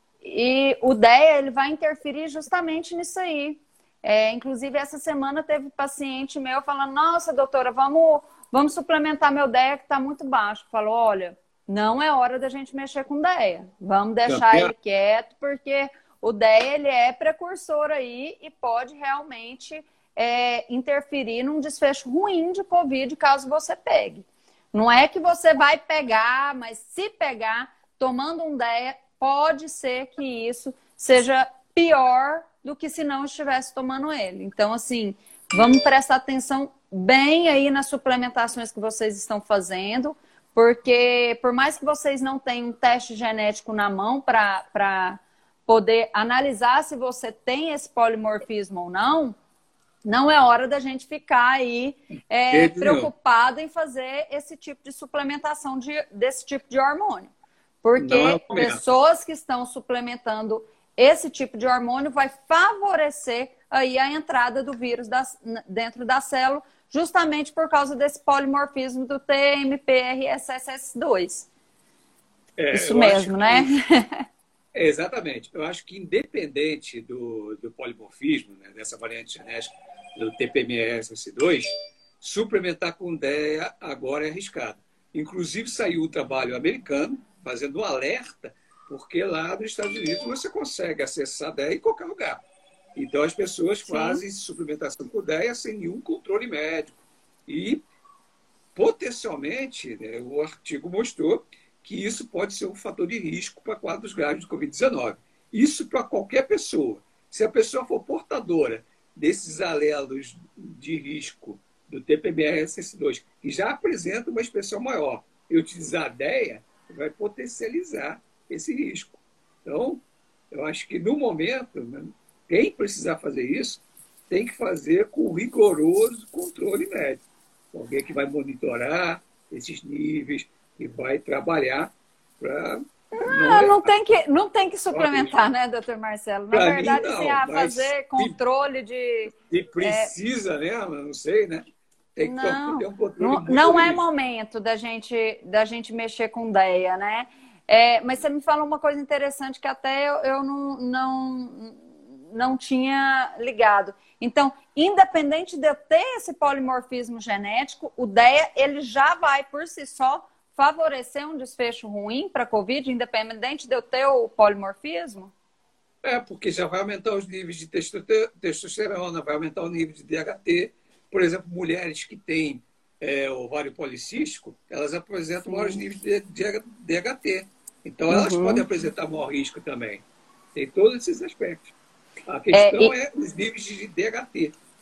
E o DEA ele vai interferir justamente nisso aí. É, inclusive, essa semana teve paciente meu falando: Nossa, doutora, vamos, vamos suplementar meu DEA que está muito baixo. Falou: Olha, não é hora da gente mexer com DEA. Vamos deixar ele quieto, porque o DEA ele é precursor aí e pode realmente é, interferir num desfecho ruim de Covid caso você pegue. Não é que você vai pegar, mas se pegar, tomando um DEA, pode ser que isso seja pior do que se não estivesse tomando ele. Então, assim, vamos prestar atenção bem aí nas suplementações que vocês estão fazendo, porque por mais que vocês não tenham um teste genético na mão para poder analisar se você tem esse polimorfismo ou não, não é hora da gente ficar aí é, preocupado em fazer esse tipo de suplementação de, desse tipo de hormônio. Porque é pessoas que estão suplementando esse tipo de hormônio vai favorecer aí a entrada do vírus das, dentro da célula, justamente por causa desse polimorfismo do TMPRSS2. É, Isso mesmo, né? Exatamente. Eu acho que independente do, do polimorfismo, né, dessa variante genética do TPMS2, suplementar com DEA agora é arriscado. Inclusive saiu o trabalho americano fazendo um alerta, porque lá nos Estados Unidos você consegue acessar DEA em qualquer lugar. Então as pessoas Sim. fazem suplementação com DEA sem nenhum controle médico. E potencialmente, né, o artigo mostrou que isso pode ser um fator de risco para quadros graves de Covid-19. Isso para qualquer pessoa. Se a pessoa for portadora desses alelos de risco do TPBRSS2, que já apresenta uma expressão maior, e utilizar a DEA, vai potencializar esse risco. Então, eu acho que no momento, né, quem precisar fazer isso, tem que fazer com rigoroso controle médico. Alguém que vai monitorar esses níveis, que vai trabalhar para. Ah, não, tem que, não tem que suplementar, né, doutor Marcelo? Na pra verdade, mim, não, assim, fazer controle de. Se precisa, é... né? Não sei, né? Tem que não, ter um controle. Não, não é momento da gente, da gente mexer com ideia, né? É, mas você me falou uma coisa interessante que até eu, eu não, não, não tinha ligado. Então, independente de eu ter esse polimorfismo genético, o DEA ele já vai por si só favorecer um desfecho ruim para a Covid, independente de eu ter o polimorfismo? É, porque já vai aumentar os níveis de testosterona, vai aumentar o nível de DHT. Por exemplo, mulheres que têm é, ovário policístico, elas apresentam Sim. maiores níveis de DHT. Então, uhum. elas podem apresentar maior risco também. Tem todos esses aspectos. A questão é, e... é os níveis de DHT.